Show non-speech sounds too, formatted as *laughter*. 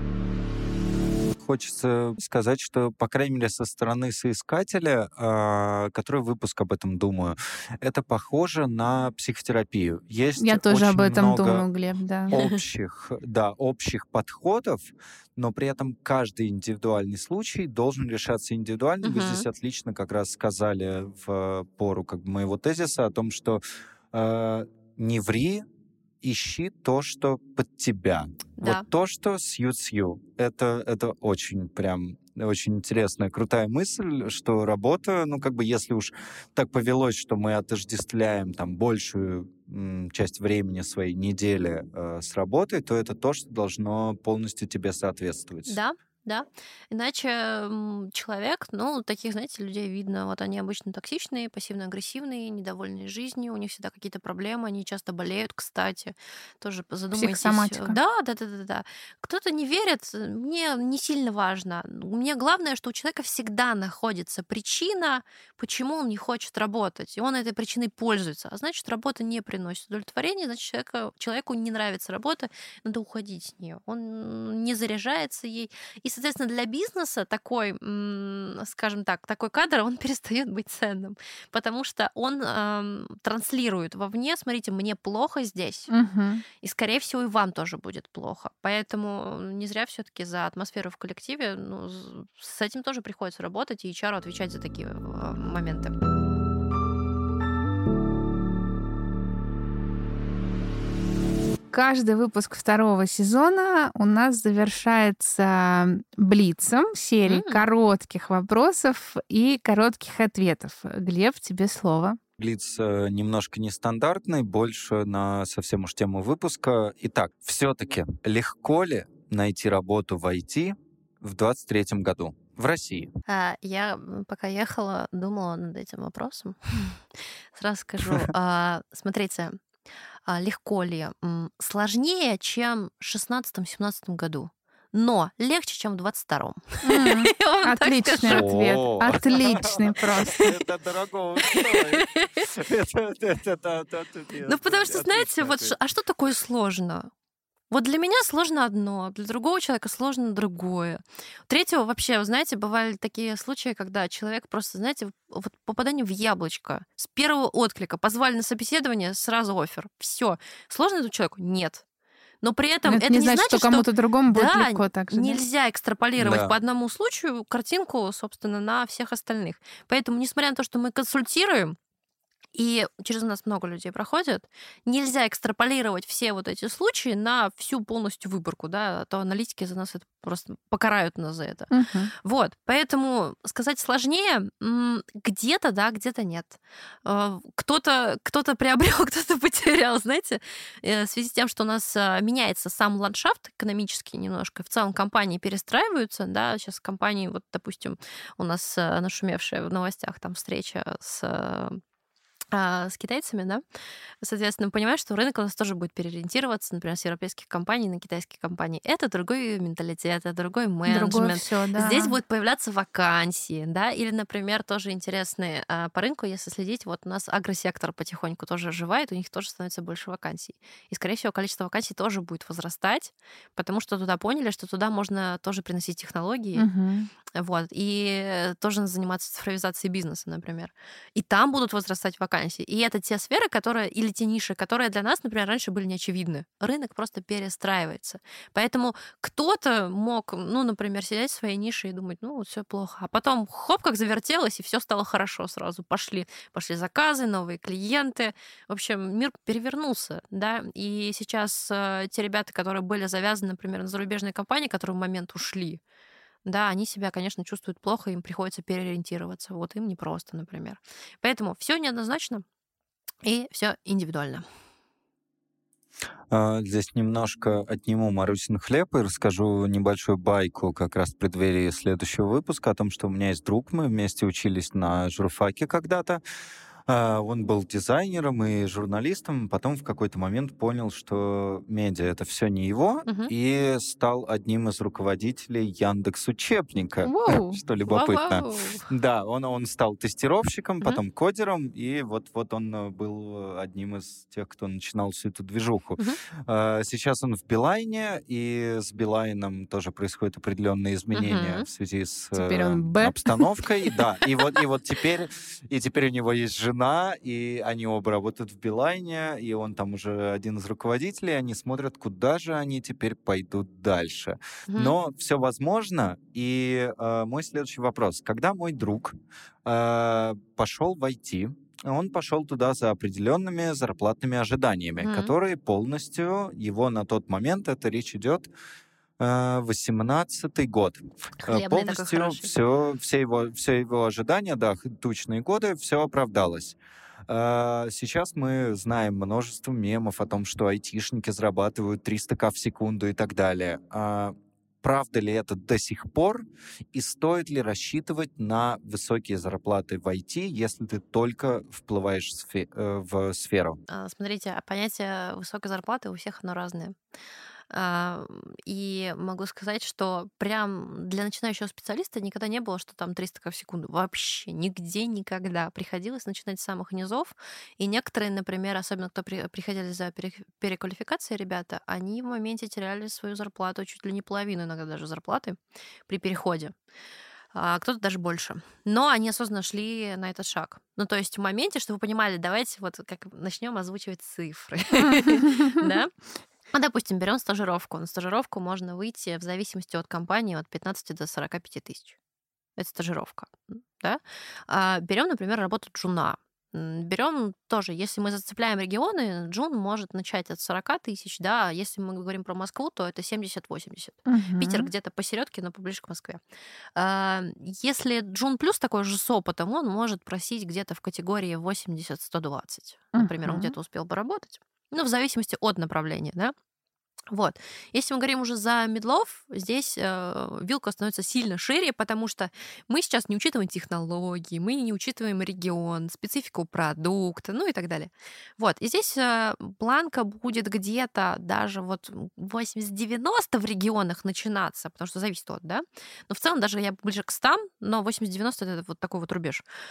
Хочется сказать, что, по крайней мере, со стороны соискателя, э, который выпуск об этом думаю, это похоже на психотерапию. Есть Я тоже об этом много думаю, Глеб, да. *laughs* Общих, да, общих подходов, но при этом каждый индивидуальный случай должен решаться индивидуально. Uh-huh. Вы здесь отлично как раз сказали в пору как бы, моего тезиса о том, что э, не ври, ищи то, что под тебя. Да. Вот то, что сью-сью. Это, это очень прям очень интересная, крутая мысль, что работа, ну, как бы, если уж так повелось, что мы отождествляем там большую м, часть времени своей недели э, с работой, то это то, что должно полностью тебе соответствовать. Да, да. Иначе человек, ну, таких, знаете, людей видно, вот они обычно токсичные, пассивно-агрессивные, недовольные жизнью, у них всегда какие-то проблемы, они часто болеют, кстати, тоже задумайтесь. Психосоматика. Да, да, да, да, да. Кто-то не верит, мне не сильно важно. Мне главное, что у человека всегда находится причина, почему он не хочет работать, и он этой причиной пользуется. А значит, работа не приносит удовлетворения, значит, человеку, человеку не нравится работа, надо уходить с нее. Он не заряжается ей. И, соответственно, для бизнеса такой, скажем так, такой кадр, он *laughs* перестает быть ценным, потому что он эм, транслирует вовне, смотрите, мне плохо здесь, угу. и, скорее всего, и вам тоже будет плохо. Поэтому не зря все таки за атмосферу в коллективе, ну, с этим тоже приходится работать, и HR отвечать за такие э, моменты. Каждый выпуск второго сезона у нас завершается блицем серии mm. коротких вопросов и коротких ответов. Глеб, тебе слово. Блиц э, немножко нестандартный, больше на совсем уж тему выпуска. Итак, все-таки легко ли найти работу в IT в 23 году? в России? А, я пока ехала, думала над этим вопросом. *laughs* Сразу скажу. *laughs* А, смотрите, легко ли? Сложнее, чем в 16-17 году но легче, чем в 22-м. *laughs* Отличный ответ. Отличный просто. Это дорого *laughs* Ну, потому что, знаете, вот, а что такое сложно? Вот для меня сложно одно, для другого человека сложно другое. третьего вообще, вы знаете, бывали такие случаи, когда человек просто, знаете, вот попадание в яблочко с первого отклика позвали на собеседование, сразу офер. Все. Сложно этому человеку? Нет. Но при этом это, это не, не значит, что кому-то другому будет да, легко так же. Нельзя да? экстраполировать да. по одному случаю картинку, собственно, на всех остальных. Поэтому, несмотря на то, что мы консультируем, и через нас много людей проходят, нельзя экстраполировать все вот эти случаи на всю полностью выборку, да, а то аналитики за нас это просто покарают нас за это. Uh-huh. Вот, поэтому сказать сложнее, где-то да, где-то нет. А, кто-то кто приобрел, *laughs* кто-то потерял, знаете, э, в связи с тем, что у нас а, меняется сам ландшафт экономический немножко, в целом компании перестраиваются, да, сейчас компании, вот, допустим, у нас нашумевшая в новостях там встреча с с китайцами, да, соответственно, понимаешь, что рынок у нас тоже будет переориентироваться, например, с европейских компаний на китайские компании. Это другой менталитет, это другой менеджмент. Другое всё, да. Здесь будут появляться вакансии, да, или, например, тоже интересные а, по рынку, если следить, вот у нас агросектор потихоньку тоже оживает, у них тоже становится больше вакансий. И, скорее всего, количество вакансий тоже будет возрастать, потому что туда поняли, что туда можно тоже приносить технологии, угу. вот, и тоже заниматься цифровизацией бизнеса, например. И там будут возрастать вакансии вакансий. И это те сферы, которые, или те ниши, которые для нас, например, раньше были неочевидны. Рынок просто перестраивается. Поэтому кто-то мог, ну, например, сидеть в своей нише и думать, ну, все плохо. А потом хоп, как завертелось, и все стало хорошо сразу. Пошли, пошли заказы, новые клиенты. В общем, мир перевернулся, да. И сейчас э, те ребята, которые были завязаны, например, на зарубежные компании, которые в момент ушли, да, они себя, конечно, чувствуют плохо, им приходится переориентироваться. Вот им непросто, например. Поэтому все неоднозначно и все индивидуально. А, здесь немножко отниму Марусин хлеб и расскажу небольшую байку как раз в преддверии следующего выпуска о том, что у меня есть друг, мы вместе учились на журфаке когда-то, он был дизайнером и журналистом, потом в какой-то момент понял, что медиа это все не его, Мгм. и стал одним из руководителей Яндекс Учебника, *laughs* что любопытно. Да, он, он стал тестировщиком, потом кодером, и вот, вот он э, был э, одним из тех, кто начинал всю эту движуху. А, Сейчас он в Билайне, и с Билайном тоже происходят определенные изменения в связи с э, обстановкой. Да, и вот, и вот *laughs* теперь, и теперь у него есть жена, и они оба работают в Билайне, и он там уже один из руководителей, они смотрят, куда же они теперь пойдут дальше. Мгм. Но все возможно. И э, мой следующий вопрос. Когда мой друг э, пошел в IT, он пошел туда за определенными зарплатными ожиданиями, Мгм. которые полностью его на тот момент, это речь идет, э, 18-й год. Э, Хлебный полностью все, все, его, все его ожидания, да, тучные годы, все оправдалось. Э, Сейчас мы знаем множество мемов о том, что айтишники зарабатывают 300к в секунду и так далее. А Правда ли это до сих пор? И стоит ли рассчитывать на высокие зарплаты в IT, если ты только вплываешь в э, в сферу? А, Смотрите, а понятие высокой зарплаты у всех оно разное. А, И могу сказать, что прям для начинающего специалиста никогда не было, что там 300 в секунду. Вообще нигде никогда. Приходилось начинать с самых низов. И некоторые, например, особенно кто при- приходили за пере- переквалификацией ребята, они в моменте теряли свою зарплату, чуть ли не половину иногда даже зарплаты при переходе. А кто-то даже больше. Но они осознанно шли на этот шаг. Ну, то есть в моменте, чтобы вы понимали, давайте вот как начнем озвучивать цифры. *laughs* *laughs* Да? Ну, допустим, берем стажировку. На стажировку можно выйти в зависимости от компании от 15 до 45 тысяч. Это стажировка. Да? А берем, например, работу джуна. Берем тоже, если мы зацепляем регионы, джун может начать от 40 тысяч, да, а если мы говорим про Москву, то это 70-80. Питер Мгм. где-то посередке, но поближе к Москве. А, Если Джун Плюс такой же с опытом, он может просить где-то в категории 80-120. Например, он Мгм. где-то успел поработать. Ну, в зависимости от направления, да. Вот. Если мы говорим уже за медлов, здесь э, вилка становится сильно шире, потому что мы сейчас не учитываем технологии, мы не учитываем регион, специфику продукта, ну и так далее. Вот. И здесь э, планка будет где-то даже вот 80-90 в регионах начинаться, потому что зависит от, да. Но в целом даже я ближе к 100, но 80-90 это вот такой вот рубеж.